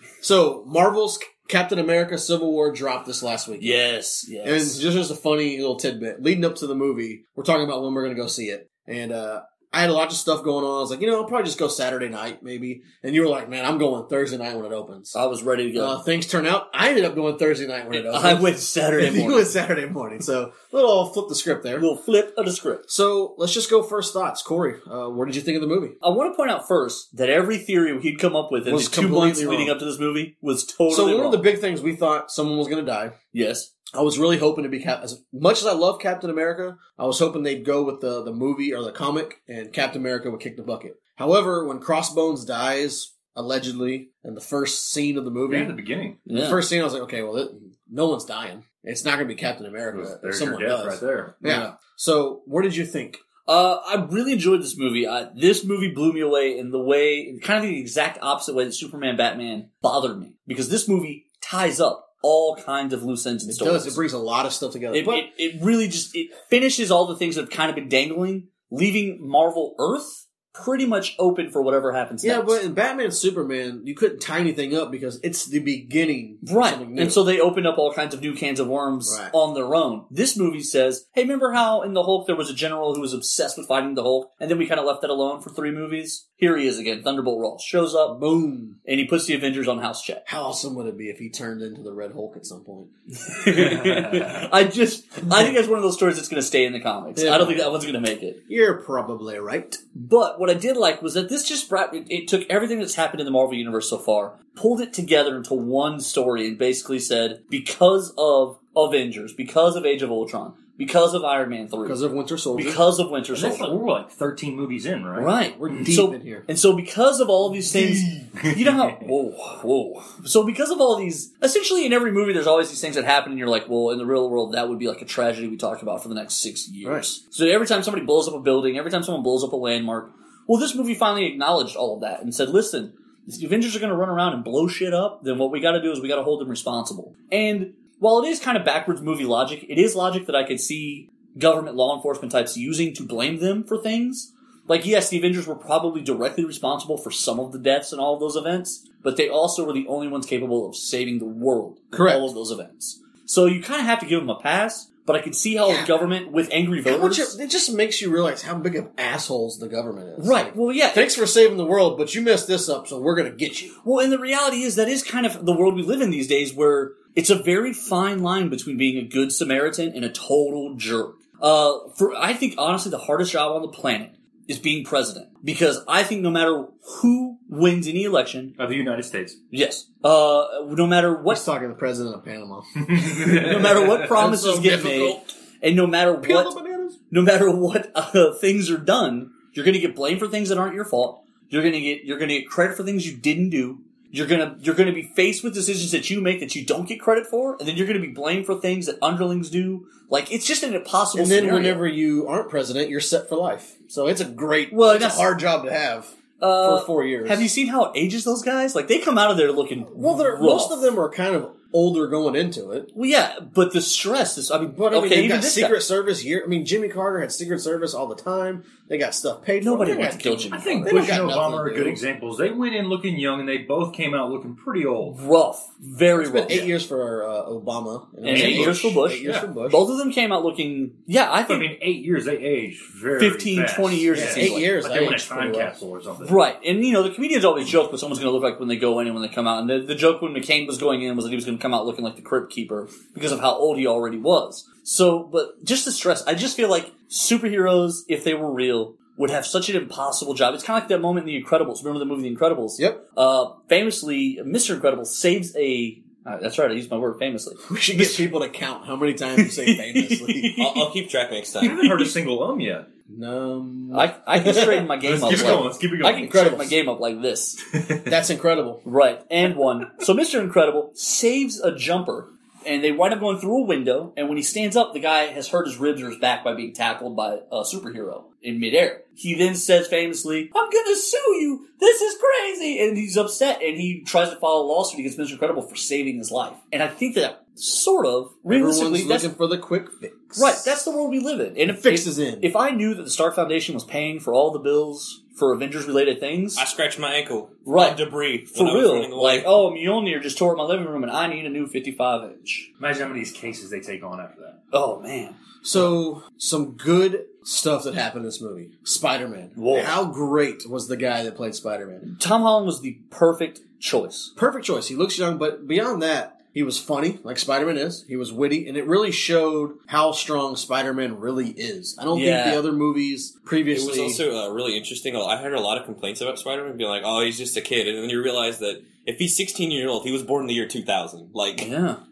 So, Marvel's Captain America Civil War dropped this last week. Yes, And it's just, just a funny little tidbit. Leading up to the movie, we're talking about when we're going to go see it. And uh, I had a lot of stuff going on. I was like, you know, I'll probably just go Saturday night, maybe. And you were like, man, I'm going Thursday night when it opens. I was ready to go. Uh, things turn out, I ended up going Thursday night when it opens. I went Saturday And you morning. went Saturday morning. So, little flip the script there. little flip of the script. So, let's just go first thoughts. Corey, uh, what did you think of the movie? I want to point out first that every theory he'd come up with in Was the two months completely leading wrong. up to this movie was totally so, one wrong. of the big things we thought someone was going to die. yes, I was really hoping to be Cap- as much as I love Captain America. I was hoping they'd go with the the movie or the comic, and Captain America would kick the bucket. However, when Crossbones dies allegedly in the first scene of the movie, Yeah, at the beginning. the yeah. first scene, I was like, okay, well, it, no one's dying. It's not going to be Captain America. if There's your someone death does. right there. Yeah. So, what did you think? Uh, I really enjoyed this movie. I, this movie blew me away in the way, in kind of the exact opposite way that Superman Batman bothered me. Because this movie ties up all kinds of loose ends and It stories. does. It brings a lot of stuff together. it, but it, it really just, it finishes all the things that have kind of been dangling, leaving Marvel Earth pretty much open for whatever happens yeah, next. but in Batman Superman, you couldn't tie anything up because it's the beginning. of Right. something new. And so they opened up all kinds of new cans of worms Right. on their own. This movie says, hey, remember how in The Hulk there was a general who was obsessed with fighting the Hulk, and then we kind of left that alone for three movies? Here he is again. Thunderbolt Ross shows up, boom. and he puts the Avengers on house check. How awesome would it be if he turned into the Red Hulk at some point? I just, I think that's one of those stories that's going to stay in the comics. Yeah. I don't think that one's going to make it. You're probably right. But what I did like was that this just brought it, it took everything that's happened in the Marvel universe so far, pulled it together into one story, and basically said because of Avengers, because of Age of Ultron, because of Iron Man three, Because of Winter Soldier. because of Winter And that's like, Soldier, we're like 13 movies in, right? right? We're And deep Mm-hmm. so- in here. And so, because of all of these things, you know how whoa whoa. So because of all these, essentially in every movie, there's always these things that happen, and you're like, well, in the real world, that would be like a tragedy we talked about for the next six years. So every time somebody blows up a building, every time someone blows up a landmark, well, this movie finally acknowledged all of that and said, listen, if the Avengers are going to run around and blow shit up, then what we got to do is we got to hold them responsible. And while it is kind of backwards movie logic, it is logic that I could see government law enforcement types using to blame them for things. Like, yes, the Avengers were probably directly responsible for some of the deaths in all of those events, but they also were the only ones capable of saving the world in Correct. all of those events. So you kind of have to give them a pass, but I could see how Yeah. government with angry How voters. much it, it just makes you realize how big of assholes the government is. Right. Like, Well, yeah. Thanks for saving the world, but you messed this up, so we're going to get you. Well, and the reality is that is kind of the world we live in these days where it's a very fine line between being a good Samaritan and a total jerk. Uh, for I think honestly the hardest job on the planet is being president because I think no matter who wins any election, Of the United States. yes, uh, no matter what Let's talk to the president of Panama. no matter what promises so get difficult. made, and no matter Peel what the bananas. no matter what uh, things are done, you're going to get blamed for things that aren't your fault. You're going to get you're going to get credit for things you didn't do. You're going to you're going to be faced with decisions that you make that you don't get credit for, and then you're going to be blamed for things that underlings do. Like it's just an impossible. And then scenario. whenever you aren't president, you're set for life. So it's a great, Well, it's a that's- hard job to have uh, for four years. have you seen how it ages those guys? Like they come out of there looking Well, they're, rough. most of them are kind of older going into it. Well, yeah, but the stress. This I mean, But I mean, okay, they've even got this Secret guy- Service year. I mean, Jimmy Carter had Secret Service all the time. They got stuff paid. for. Nobody They wants got- to kill Jimmy. I think They Bush got and nothing Obama to are do. good examples. They went in looking young, and they both came out looking pretty old. rough, very It's rough. been eight years for uh, Obama. And it And was eight years for Bush. Eight years Yeah. for Bush. Both of them came out looking. Yeah, I I think mean, eight years, they aged very 15, fast. 20 years, it Yeah. seems eight like- years. But I they want a aged time pretty well. capsule or something. Right, and you know the comedians always joke what someone's going to look like when they go in and when they come out. And the, the joke when McCain was going in was that he was going to come out looking like the Crypt Keeper because of how old he already was. So, but just the stress. I just feel like superheroes, if they were real, would have such an impossible job. It's kind of like that moment in The Incredibles. Remember the movie The Incredibles? Yep. Uh, famously, Mr. Incredible saves a Uh, that's right. I used my word famously. We should get people to count how many times you say famously. I'll, I'll keep track next You time. haven't heard a single um yet. Num. I, I can straighten my game Let's up. keep it like- going. Let's keep it I going. can straighten Incredibles. my game up like this. That's incredible. Right, and one. So Mr. Incredible saves a jumper, and they wind up going through a window. And when he stands up, the guy has hurt his ribs or his back by being tackled by a superhero in midair. He then says famously, I'm gonna sue you! This is crazy! And he's upset, and he tries to file a lawsuit against Mr. Incredible for saving his life. And I think that, sort of, realistically, Everyone's that's, looking for the quick fix. right, that's the world we live in. And if, fix if, is in. if I knew that the Stark Foundation was paying for all the bills for Avengers-related things... I scratched my ankle. Right. on Debris. For when I was running real, away. like, oh, Mjolnir just tore up my living room, and I need a new 55 inch. Imagine how many of these cases they take on after that. Oh man, so some good stuff that happened in this movie. Spider Man. Whoa. How great was the guy that played Spider Man? Tom Holland was the perfect choice. Perfect choice. He looks young, but beyond that, he was funny, like Spider Man is. He was witty, and it really showed how strong Spider Man really is. I don't Yeah. think the other movies It was previously. also uh, really interesting. I heard a lot of complaints about Spider Man being like, "Oh, he's just a kid," and then you realize that if he's 16 years old, he was born in the year 2000. Like, Yeah,